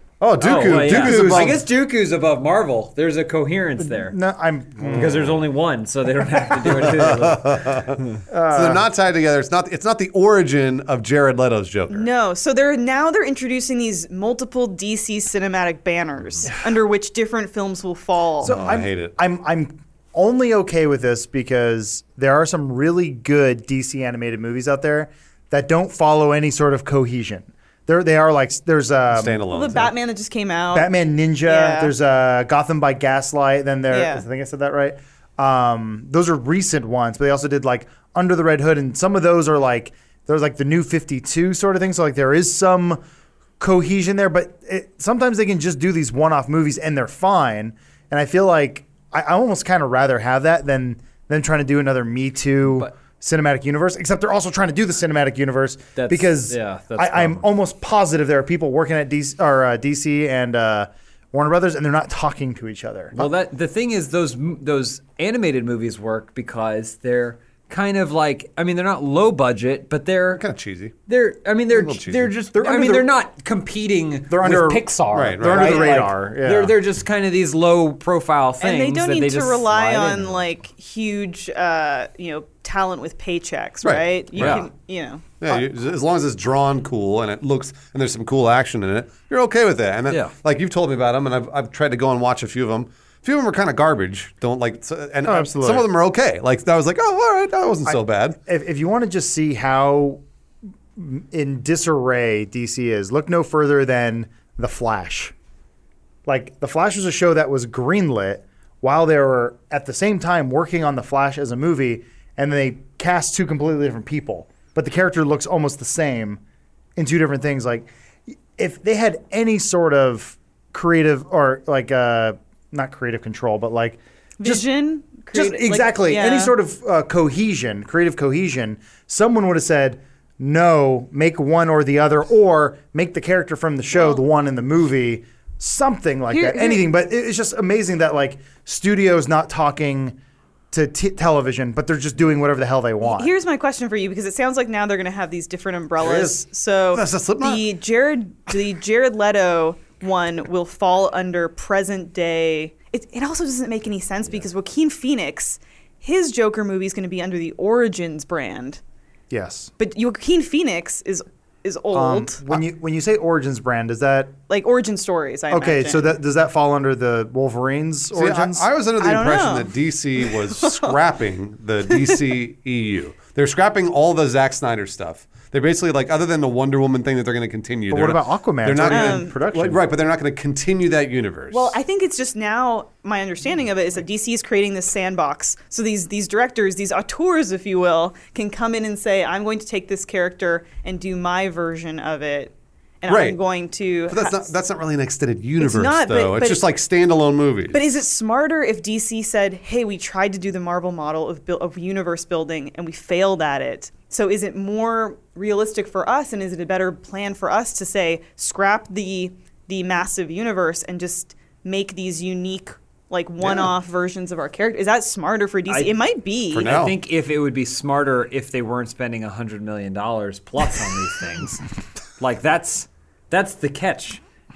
Oh, Dooku. Oh, well, yeah. Dooku's above. I guess Dooku's above Marvel. There's a coherence there No, I'm. Mm. because there's only one, so they don't have to do it. together. so they're not tied together. It's not. It's not the origin of Jared Leto's Joker. No, so they're now they're introducing these multiple DC cinematic banners under which different films will fall. So Oh, I I'm, hate it. I'm I'm only okay with this because there are some really good DC animated movies out there that don't follow any sort of cohesion. They're, they are like there's um, Standalone. the Batman that just came out. Batman Ninja. Yeah. There's uh, Gotham by Gaslight. Then there, Yeah. I think I said that right. Um, those are recent ones, but they also did like Under the Red Hood, and some of those are like there's like the New Fifty Two sort of thing. So like there is some cohesion there, but it, sometimes they can just do these one-off movies and they're fine. And I feel like I, I almost kind of rather have that than them trying to do another Me Too But- cinematic universe. Except they're also trying to do the cinematic universe That's- because yeah, that's I, I'm common. almost positive there are people working at DC or uh, DC and uh, Warner Brothers, and they're not talking to each other. Well, that the thing is, those m- those animated movies work because they're kind of like I mean, they're not low budget, but they're Kinda cheesy. They're I mean, they're little cheesy. they're just They're I under mean, the- they're not competing. They're under- with Pixar. Right, right. they're under the Like, radar. yeah. They're they're just kind of these low profile things. and they don't that need to just rely slide in. on like huge, uh, you know, talent with paychecks, Right, right? You right. can, you know. Yeah, you, as long as it's drawn cool and it looks and there's some cool action in it, you're okay with that. And then, Yeah. like you've told me about them, and I've, I've tried to go and watch a few of them. A few of them are kind of garbage. Don't like, so- and Oh, uh, absolutely. some of them are okay. Like I was like, oh, all right, that wasn't so bad. if, if you want to just see how in disarray DC is, look no further than The Flash. Like The Flash was a show that was greenlit while they were at the same time working on The Flash as a movie, and they cast two completely different people, but the character looks almost the same in two different things. Like if they had any sort of creative or like uh, not creative control, but like just Vision? just creative- like, exactly any yeah. sort of uh, cohesion, creative cohesion. Someone would have said, "No, make one or the other, or make the character from the show the one in the movie." Something like Here- that. here- Anything, but it- it's just amazing that like studios not talking to t- television, but they're just doing whatever the hell they want. Here's my question for you because it sounds like now they're going to have these different umbrellas. There is. So That's a Slipknot. the Jared the Jared Leto one will fall under present day. It, it also doesn't make any sense because Joaquin Phoenix, his Joker movie is going to be under the Origins brand, yes. but Joaquin Phoenix is is Um, old, when you when you say origins brand, is that like Origin stories. I okay? imagine. So that does that fall under the Wolverines See, I- origins? I, was under the I don't impression know. that DC was scrapping the DC EU. They're scrapping all the Zack Snyder stuff. They're basically like, other than the Wonder Woman thing that they're going to continue. But they're what not- about Aquaman? They're It's not already even in production. Like, right? But they're not going to continue that universe. Well, I think it's just now my understanding of it is that DC is creating this sandbox. So these these directors, these auteurs, if you will, can come in and say, "I'm going to take this character and do my version of it, and Right. I'm going to." But that's ha- not that's not really an extended universe not, but- though. but- it's just like standalone movies. But is it smarter if DC said, "Hey, we tried to do the Marvel model of buil- of universe building and we failed at it"? So is it more realistic for us, and is it a better plan for us to say, "Scrap the the massive universe and just make these unique, like one-off versions of our character"? Is that smarter for DC? I- it might be. For now. I think if it would be smarter if they weren't spending hundred million dollars plus on these things, like that's that's the catch.